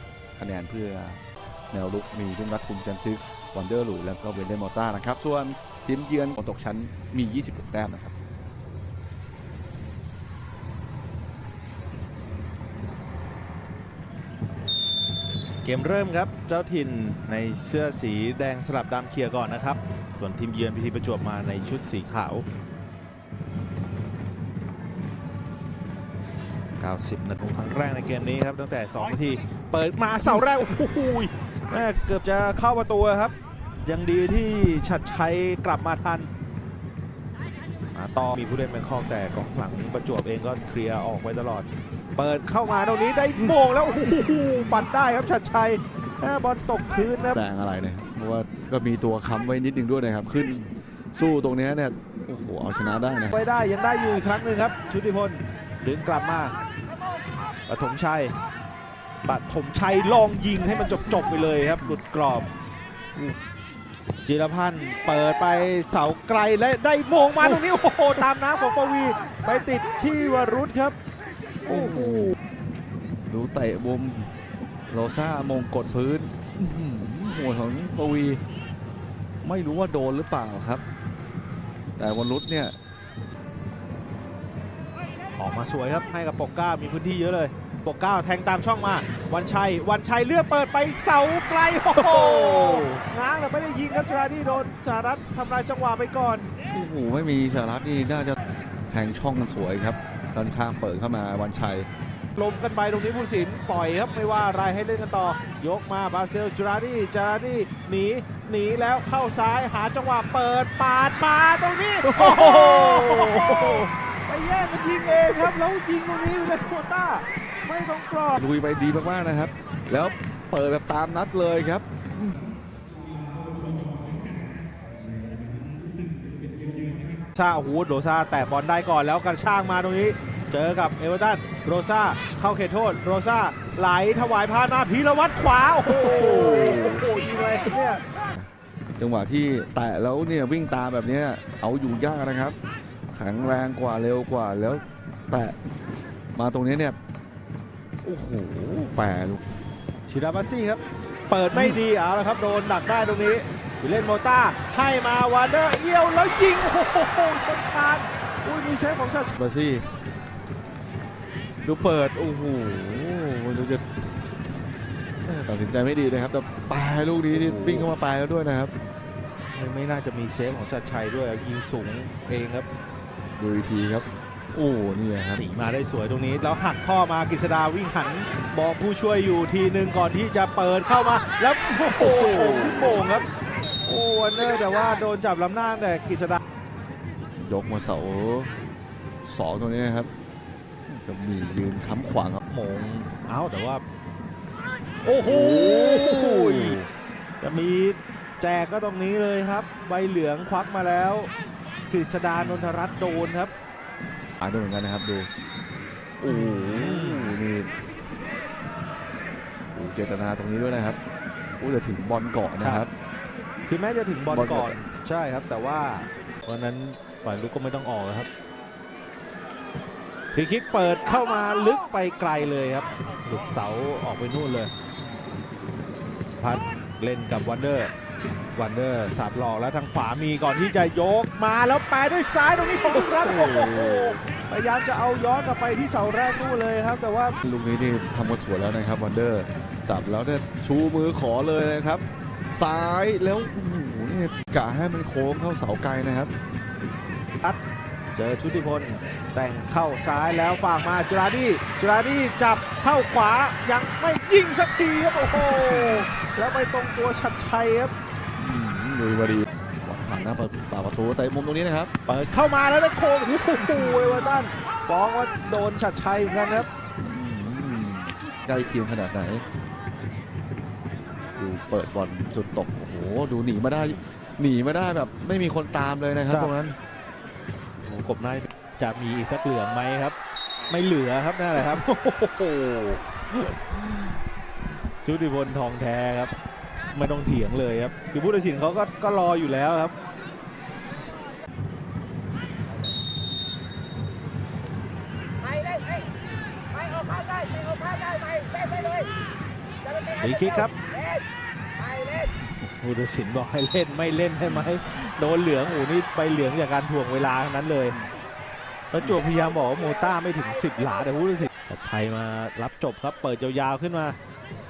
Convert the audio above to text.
คะแนนเพื่อแนวรุกมีรุ่งรัตน์ภูมิจันทึกวันเดอร์หลุยแล้วก็เวนเดนมอต้านะครับ ส่วนทีมเยือนของตกชั้นมี 26 แต้มนะครับเกมเริ่มครับ เจ้าถิ่นในเสื้อสีแดงสลับดำเคลียร์ก่อนนะครับ ส่วนทีมเยือนพิธีประจวบมาในชุดสีขาว 90 นาทีครั้งแรกในเกมนี้ครับตั้งแต่2นาทีเปิดมาเสาแรกโอ้โหแม่เกือบจะเข้าประตูครับ ยังดีที่ชัดชัยกลับมาทันมาต่อมีผู้เล่นเป็นข้อแต่กองหลังประจวบเองก็เคลียร์ออกไปตลอด เปิดเข้ามาตรงนี้ได้โมงแล้วโอ้โหปัดได้ครับชัดชัยแม่บอลตกพื้นนะครับแต่งอะไรนะครับเพราะว่าก็มีตัวค้ำไว้นิดนึงด้วยนะครับขึ้นสู้ตรงเนี้ยเนี่ยโอ้โหเอาชนะได้นะไว้ได้ยังได้อยู่อีกครั้งหนึ่งครับชุติพลดึงกลับมา ปฐมชัยปฐมชัยลองยิงให้มันจบๆไปเลยครับ หลุดกรอบ จิรพันธ์เปิดไปเสาไกลและได้โมงมาตรงนี้ โอ้โห ตามน้ำของปวีไปติดที่วรุษครับ โอ้โห ดูเตะมุมโรซ่ามงกดพื้นอื้อหือหัวของปวี ไม่รู้ว่าโดนหรือเปล่าครับ แต่วันรุษเนี่ย ออกมาสวยครับ ให้กับปกเก้ามีพื้นที่เยอะเลย ปกเก้าแทงตามช่องมา วันชัย วันชัยเลือกเปิดไปเสาไกล โอ้โหง้างแต่ไม่ได้ยิงครับจราที่โดนสารัตทำลายจังหวะไปก่อน โอ้โห ไม่มีสารัตนี่น่าจะแทงช่องกันสวยครับด้านข้างเปิดเข้ามาวันชัยลมกันไปตรงนี้ผู้สินปล่อยครับไม่ว่าอะไรให้เล่นกันต่อ ยกมาบราเซลจูราดีจาราดีหนีหนีแล้วเข้าซ้ายหาจังหวะเปิดปาดมาตรงนี้ โอ้โหไปแย่งกันยิงเองครับ แล้วยิงตรงนี้เป็นโควต้า ไม่ต้องกรอบลุยไปดีมากๆนะครับ แล้วเปิดแบบตามนัดเลยครับซาโอ้โหโรซาแต่บอลได้ก่อนแล้วกันช่างมาตรงนี้ เจอกับเอเวอร์ตันโรซาเข้าเขตโทษ โรซาไหลถวายพานมาพีรวัตรขวา โอ้โหโอ้โหยิงอะไรเนี่ยจังหวะที่แตะแล้วเนี่ยวิ่งตามแบบเนี้ยเอาอยู่ยากนะครับแข็งแรงกว่าเร็วกว่าแล้วแตะมาตรงนี้เนี่ย โอ้โหแปรลูกชิราบัสซี่ครับ เปิดไม่ดีเอาละครับโดนดักได้ตรงนี้วิเล่นโมต้าให้มาวานเดอร์เอี้ยวแล้วยิง โอ้โหชัดชานอุ้ยมีเซฟของชาติบาซี่ดูเปิด โอ้โหไม่รู้จะเอ้ยตัดสินใจไม่ดีนะครับ แต่ปลายลูกนี้นี่วิ่งเข้ามาปลายแล้วด้วยนะครับ ไม่น่าจะมีเซฟของชาติชัยด้วยยิงสูงเองครับ ดูอีกทีครับ โอ้นี่ครับหนีมาได้สวยตรงนี้ แล้วหักข้อมากฤษดาวิ่งหันบอกผู้ช่วยอยู่ทีหนึ่งก่อนที่จะเปิดเข้ามา แล้วโอ้โหขึ้นโป่งครับ โอ้วันเนอร์แต่ว่าโดนจับลำหน้าแต่กฤษดายกมาเสาสองตรงนี้นะครับก็มียืนค้ำขวางครับโมงเอ้าแต่ว่า โอ้โหจะมีแจกก็ตรงนี้เลยครับ ใบเหลืองควักมาแล้วกฤษดานนทรัตน์โดนครับอ่านด้วยเหมือนกันนะครับดูโอ้โหนี่โอ้เจตนาตรงนี้ด้วยนะครับโอ้จะถึงบอลก่อนนะครับ คือแม้จะถึงบอลบอลก่ก่ออน นใช่ครับ แต่ว่าวันนั้นฝ่ายลุกก็ไม่ต้องออกครับฟรีคิกเปิดเข้ามาลึกไปไกลเลยครับ หลุดเสาออกไปนู่นเลย พัดเล่นกับวันเดอร์ วันเดอร์สับหลอกแล้วทางขวามีก่อนที่จะยกมาแล้วแปรด้วยซ้ายตรงนี้ของรัฐโอ้โหพยายามจะเอาย้อนกลับไปที่เสาแรกนู่นเลยครับ แต่ว่าลูกนี้นี่ทำมาสวยแล้วนะครับวันเดอร์สับแล้วเนี่ยชูมือขอเลยนะครับ ซ้ายแล้วโอ้โหนี่กะให้มันโค้งเข้าเสาไกลนะครับเจอชุติพลแต่งเข้าซ้ายแล้วฝากมาจุราดีจุราดีจับ เข้าขวายังไม่ยิงสักทีครับ โอ้โห แล้วไปตรงตัวชัดชัยครับอืมลุยมาดีผ่านหน้าประปากประตูเตะมุมตรงนี้นะครับ เปิดเข้ามาแล้วได้โค้งโอ้โหเอเวอร์ตันฟ้องว่าโดนชัดชัยเหมือนกันครับอืมใกล้เคียงขนาดไหน ดูเปิดบอลจุดตก โอ้โห ดูหนีมาได้ หนีมาได้แบบไม่มีคนตามเลยนะครับครับตรงนั้นโอ้โหกบนายจะมีอีกสักเหลืองไหมครับ ไม่เหลือครับนั่นแหละครับชุติพลทองแท้ครับไม่ต้องเถียงเลยครับคือผู้ตัดสินเขาก็ก็รออยู่แล้วครับด้ไปเอาข้าได้ไปไปไปเลยจะไปคิกครับผู้ตัดสินบอกให้เล่นไม่เล่นใช่ไหมโดนเหลืองอูนี่ไปเหลืองจากการถ่วงเวลานั้นเลย ประจวบพยายามบอกว่าโมต้าไม่ถึง 10 หลาแต่ผู้ตัดสินชัดชัยมารับจบครับเปิดยาวๆขึ้นมา